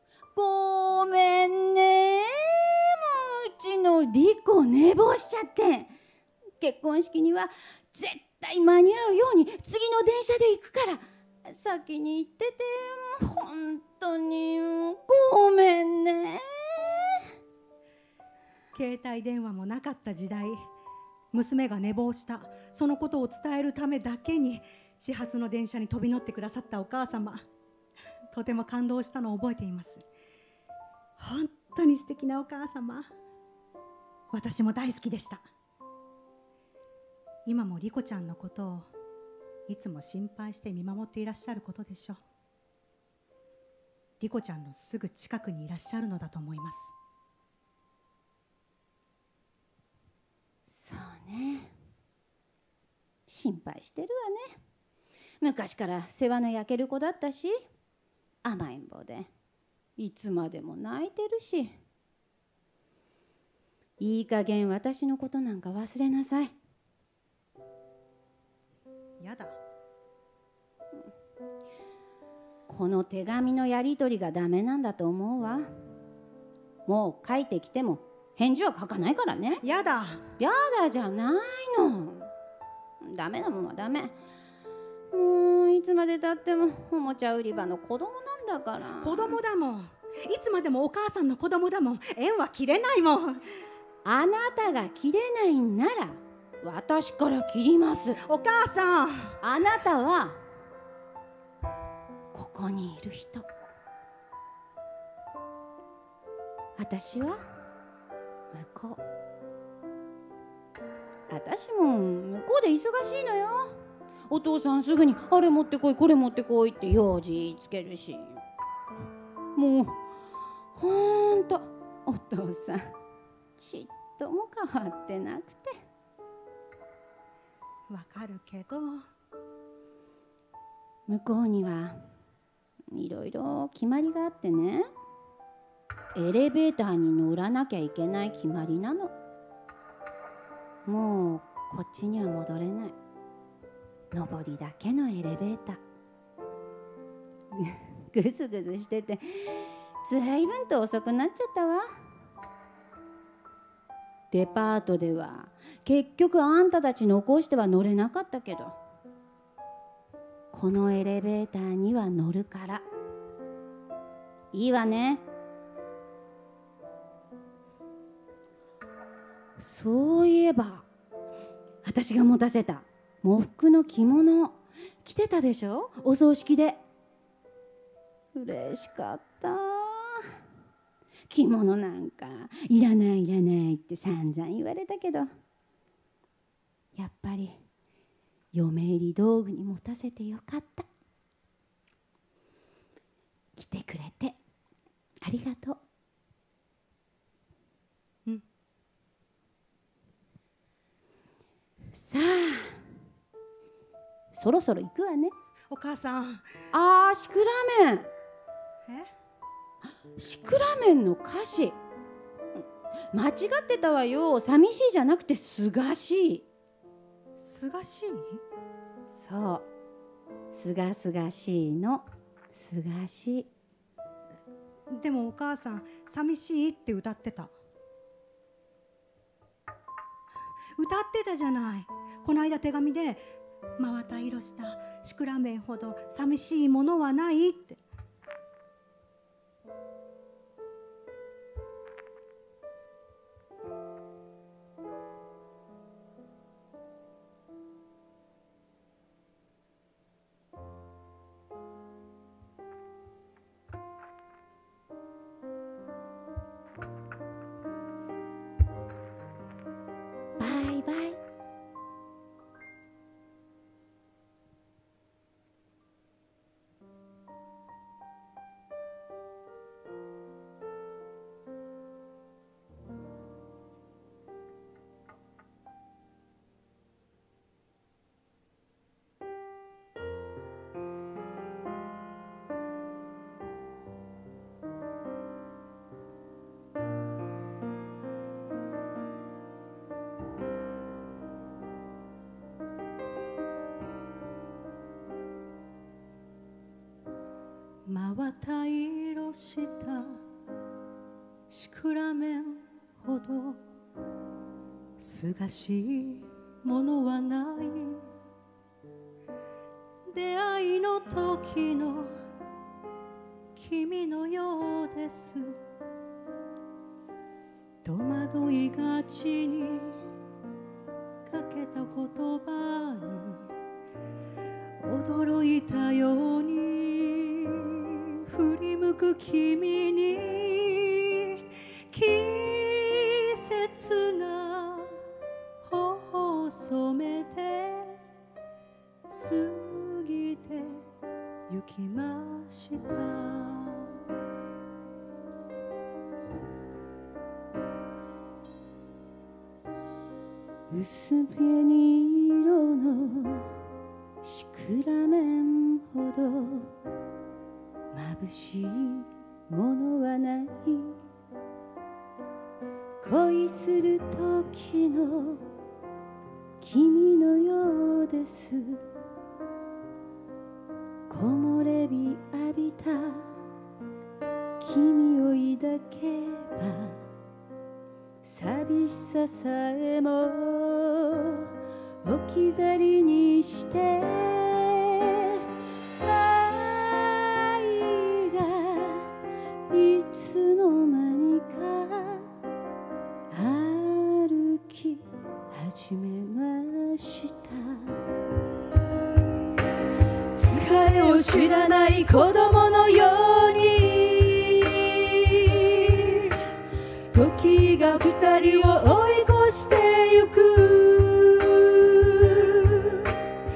ごめんね。もううちのリコ寝坊しちゃって。結婚式には絶対間に合うように次の電車で行くから。先に行ってて。本当にごめんね。携帯電話もなかった時代娘が寝坊した。そのことを伝えるためだけに始発の電車に飛び乗ってくださったお母様。とても感動したのを覚えています。本当に素敵なお母様。私も大好きでした。今もリコちゃんのことをいつも心配して見守っていらっしゃることでしょう。リコちゃんのすぐ近くにいらっしゃるのだと思いますそうね心配してるわね。昔から世話の焼ける子だったし甘えん坊でいつまでも泣いてるし。いい加減私のことなんか忘れなさい。やだ。この手紙のやり取りがダメなんだと思うわ。もう書いてきても返事は書かないからね。やだ。やだじゃないのダメなもんはダメ。もういつまでたってもおもちゃ売り場の子供なんだから。子供だもん。いつまでもお母さんの子供だもん。縁は切れないもん。あなたが切れないんなら私から切ります。お母さん。あなたはここにいる人。私は向こう私も向こうで忙しいのよ。お父さんすぐにあれ持ってこいこれ持ってこいって用事つけるし。もうほんとお父さんちっとも変わってなくて。わかるけど。向こうにはいろいろ決まりがあってね。エレベーターに乗らなきゃいけない決まりなのもうこっちには戻れない。上りだけのエレベーター。ぐずぐずしててずいぶんと遅くなっちゃったわ。デパートでは結局あんたたち残しては乗れなかったけどこのエレベーターには乗るから。いいわね。そういえば私が持たせた喪服の着物着てたでしょ？お葬式で。嬉しかった。着物なんかいらないいらないって散々言われたけど。やっぱり嫁入り道具に持たせてよかった。来てくれてありがとううんさあそろそろ行くわね。お母さん。あーシクラメン。え？シクラメンの歌詞。間違ってたわよ。寂しいじゃなくてすがしい。すがしい？そう。すがすがしいの。すがしい。でもお母さん寂しいって歌ってた歌ってたじゃない。この間手紙で真綿色したシクラメンほど寂しいものはないって。真綿色したシクラメンほどすがしいものはない。出会いの時の君のようです。戸惑いがちにかけた言葉に驚いたようにく君に季節が頬染めて過ぎて行きました。薄紅色のシクラメンほど眩しいものはない。恋する時の君のようです。木漏れ日浴びた君を抱けば寂しささえも置き去りにして始めました。疲れを知らない子供のように。時が二人を追い